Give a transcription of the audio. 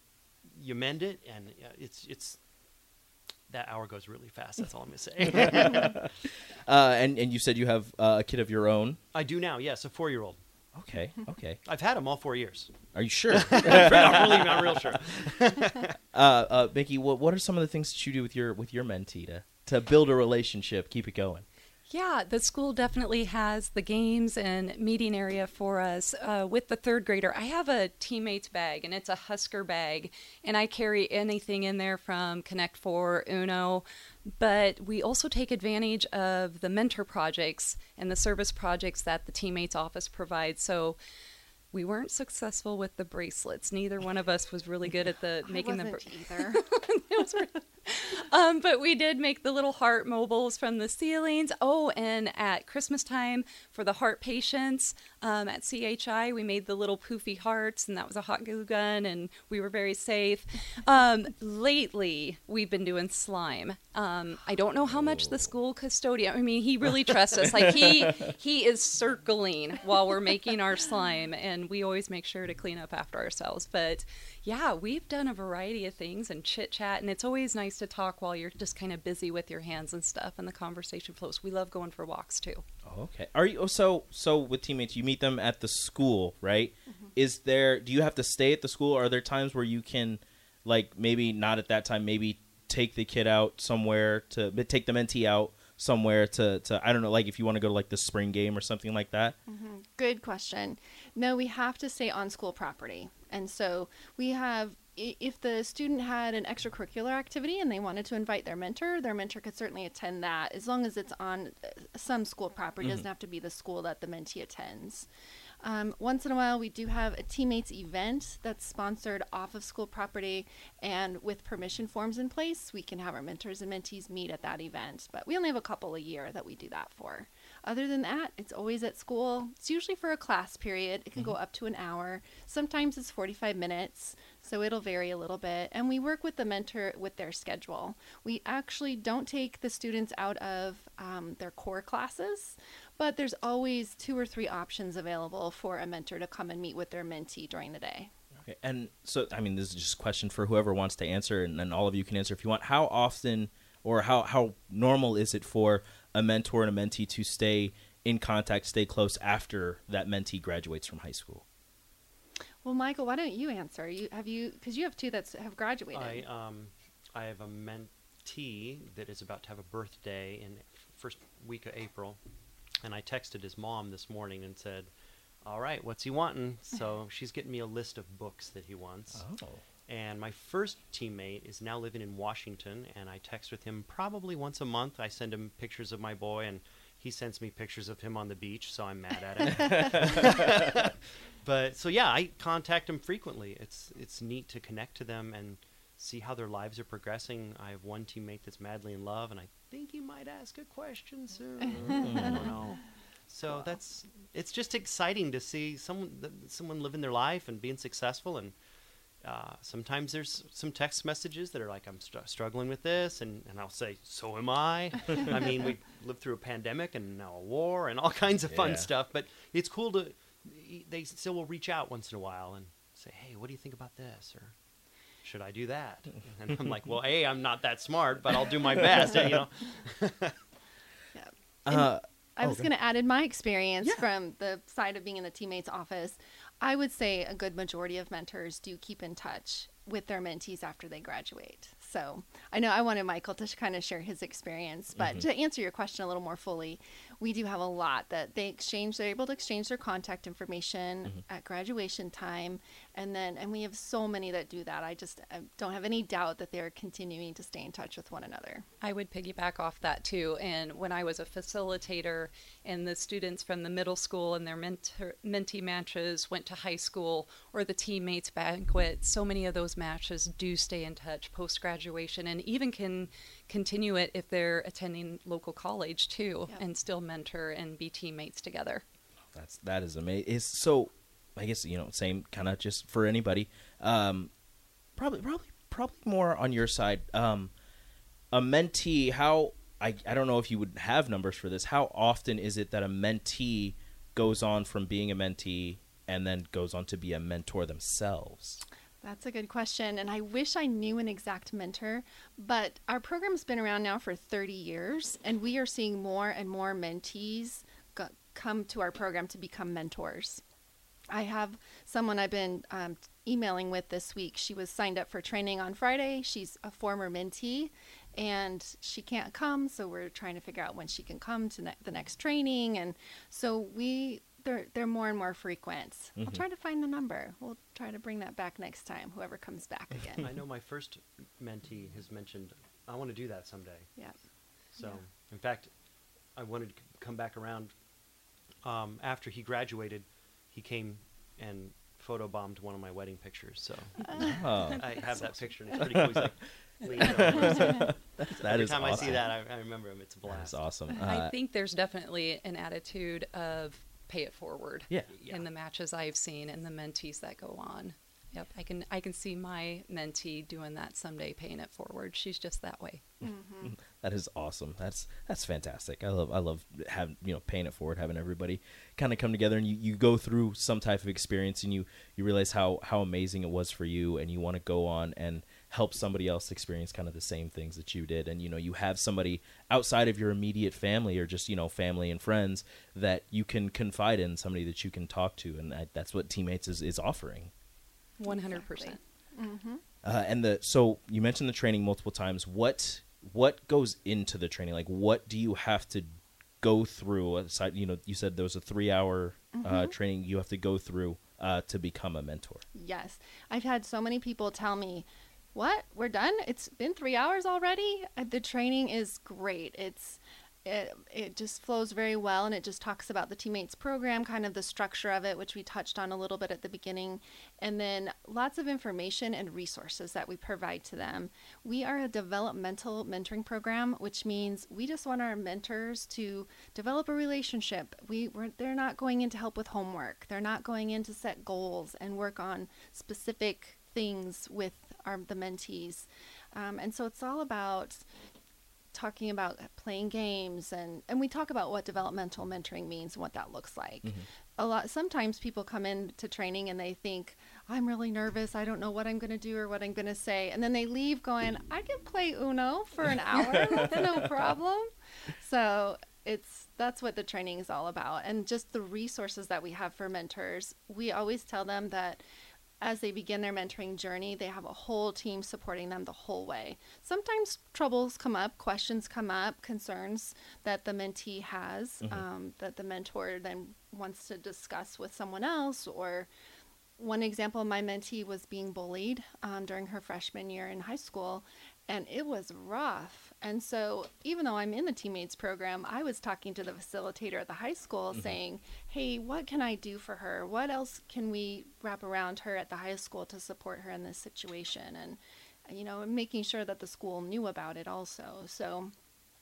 you mend it, and it's it's that hour goes really fast. That's all I'm gonna say. Uh, and and you said you have uh, a kid of your own. I do now. Yes, a four year old. Okay, okay. I've had him all four years. Are you sure? I'm really not real sure. uh, uh, Mickey, what what are some of the things that you do with your with your mentee to to build a relationship, keep it going? Yeah, the school definitely has the games and meeting area for us. Uh, with the third grader, I have a teammates bag, and it's a Husker bag, and I carry anything in there from Connect Four, Uno, but we also take advantage of the mentor projects and the service projects that the teammates office provides. So we weren't successful with the bracelets. Neither one of us was really good at the making I the. wasn't either. Was really- um, but we did make the little heart mobiles from the ceilings. Oh, and at Christmas time for the heart patients um, at CHI, we made the little poofy hearts, and that was a hot glue gun, and we were very safe. Um, lately, we've been doing slime. Um, I don't know how much the school custodian. I mean, he really trusts us. Like he he is circling while we're making our slime, and we always make sure to clean up after ourselves. But yeah, we've done a variety of things and chit chat, and it's always nice to talk while you're just kind of busy with your hands and stuff, and the conversation flows. We love going for walks too. Oh, okay. Are you oh, so so with teammates? You meet them at the school, right? Mm-hmm. Is there? Do you have to stay at the school? Are there times where you can, like, maybe not at that time, maybe take the kid out somewhere to take the mentee out somewhere to to I don't know, like if you want to go to like the spring game or something like that. Mm-hmm. Good question. No, we have to stay on school property. And so we have, if the student had an extracurricular activity and they wanted to invite their mentor, their mentor could certainly attend that as long as it's on uh, some school property. It doesn't have to be the school that the mentee attends. Um, once in a while, we do have a teammates event that's sponsored off of school property, and with permission forms in place, we can have our mentors and mentees meet at that event. But we only have a couple a year that we do that for. Other than that, it's always at school. It's usually for a class period. It can go up to an hour. Sometimes it's 45 minutes, so it'll vary a little bit. And we work with the mentor with their schedule. We actually don't take the students out of um, their core classes, but there's always two or three options available for a mentor to come and meet with their mentee during the day. Okay. And so I mean, this is just a question for whoever wants to answer, and then all of you can answer if you want. How often or how how normal is it for a mentor and a mentee to stay in contact, stay close after that mentee graduates from high school? Well, Michael, why don't you answer? You have you because you have two that have graduated. I um, I have a mentee that is about to have a birthday in f- first week of April, and I texted his mom this morning and said, "All right, what's he wanting?" So she's getting me a list of books that he wants. Oh. And my first teammate is now living in Washington, and I text with him probably once a month. I send him pictures of my boy, and he sends me pictures of him on the beach, so I'm mad at him. but so yeah, I contact him frequently. It's it's neat to connect to them and see how their lives are progressing. I have one teammate that's madly in love, and I think he might ask a question soon. I don't hmm. know. So that's it's just exciting to see someone th- someone living their life and being successful and uh, sometimes there's some text messages that are like, I'm str- struggling with this, and, and I'll say, so am I. I mean, we lived through a pandemic and now a war and all kinds of fun Yeah. stuff, but it's cool to, they still will reach out once in a while and say, hey, what do you think about this? Or should I do that? And I'm like, well, A, I'm not that smart, but I'll do my best, you know? Yeah. Uh, I Oh, was going to add in my experience from the side of being in the teammates office. I would say a good majority of mentors do keep in touch with their mentees after they graduate. So I know I wanted Michael to kind of share his experience, but Mm-hmm. to answer your question a little more fully, we do have a lot that they exchange. They're able to exchange their contact information Mm-hmm. at graduation time, and then and we have so many that do that. I just I don't have any doubt that they're continuing to stay in touch with one another. I would piggyback off that too. And when I was a facilitator, and the students from the middle school and their mentor, mentee matches went to high school or the teammates banquet, so many of those matches do stay in touch post graduation, and even can continue it if they're attending local college too, Yep. and still mentor and be teammates together. That's that is amazing. Is so. I guess you know, same kind of just for anybody. Um, probably, probably, probably more on your side. Um, a mentee. How I I don't know if you would have numbers for this. How often is it that a mentee goes on from being a mentee and then goes on to be a mentor themselves? That's a good question. And I wish I knew an exact mentor, but our program's been around now for 30 years, and we are seeing more and more mentees go- come to our program to become mentors. I have someone I've been um, emailing with this week. She was signed up for training on Friday. She's a former mentee and she can't come, so we're trying to figure out when she can come to ne- the next training. And so we they're they're more and more frequent. I'll try to find the number. We'll try to bring that back next time. Whoever comes back again. I know my first mentee has mentioned, I want to do that someday. yeah. So, Yeah. in fact, I wanted to c- come back around um, after he graduated. He came and photobombed one of my wedding pictures. So Oh, I have that picture. And it's pretty cool. He's like, leaning that Every is time I see that, I, I remember him. It's a blast. is awesome. I Uh, think there's definitely an attitude of pay it forward yeah. Yeah. in the matches I've seen and the mentees that go on. Yep, I can I can see my mentee doing that someday, paying it forward. She's just that way. Mm-hmm. That is awesome. That's that's fantastic. I love I love having you know paying it forward, having everybody kind of come together and you, you go through some type of experience and you you realize how how amazing it was for you and you want to go on and help somebody else experience kind of the same things that you did and you know you have somebody outside of your immediate family or just you know family and friends that you can confide in somebody that you can talk to and that, that's what teammates is, is offering One hundred percent. uh, and the so you mentioned the training multiple times. What what goes into the training? Like, what do you have to go through? Aside, you know, you said there was a three hour uh, training you have to go through uh, to become a mentor. Yes. I've had so many people tell me, "What? We're done? It's been 3 hours already?" Uh, The training is great. It's it, it just flows very well and it just talks about the teammates program kind of the structure of it which we touched on a little bit at the beginning and then lots of information and resources that we provide to them we are a developmental mentoring program which means we just want our mentors to develop a relationship we we're, they're not going in to help with homework they're not going in to set goals and work on specific things with our the mentees. Um, and so it's all about talking about playing games and and we talk about what developmental mentoring means and what that looks like. A lot sometimes people come into training and they think i'm really nervous. I don't know what i'm going to do or what i'm going to say. And then they leave going i can play uno for an hour no problem. So it's that's what the training is all about. And just the resources that we have for mentors we always tell them that as they begin their mentoring journey, they have a whole team supporting them the whole way. Sometimes troubles come up, questions come up, concerns that the mentee has um, that the mentor then wants to discuss with someone else. Or one example, my mentee was being bullied um, during her freshman year in high school, and it was rough. And so, even though I'm in the teammates program, I was talking to the facilitator at the high school mm-hmm. saying, Hey, what can I do for her? What else can we wrap around her at the high school to support her in this situation? And, you know, making sure that the school knew about it also. So,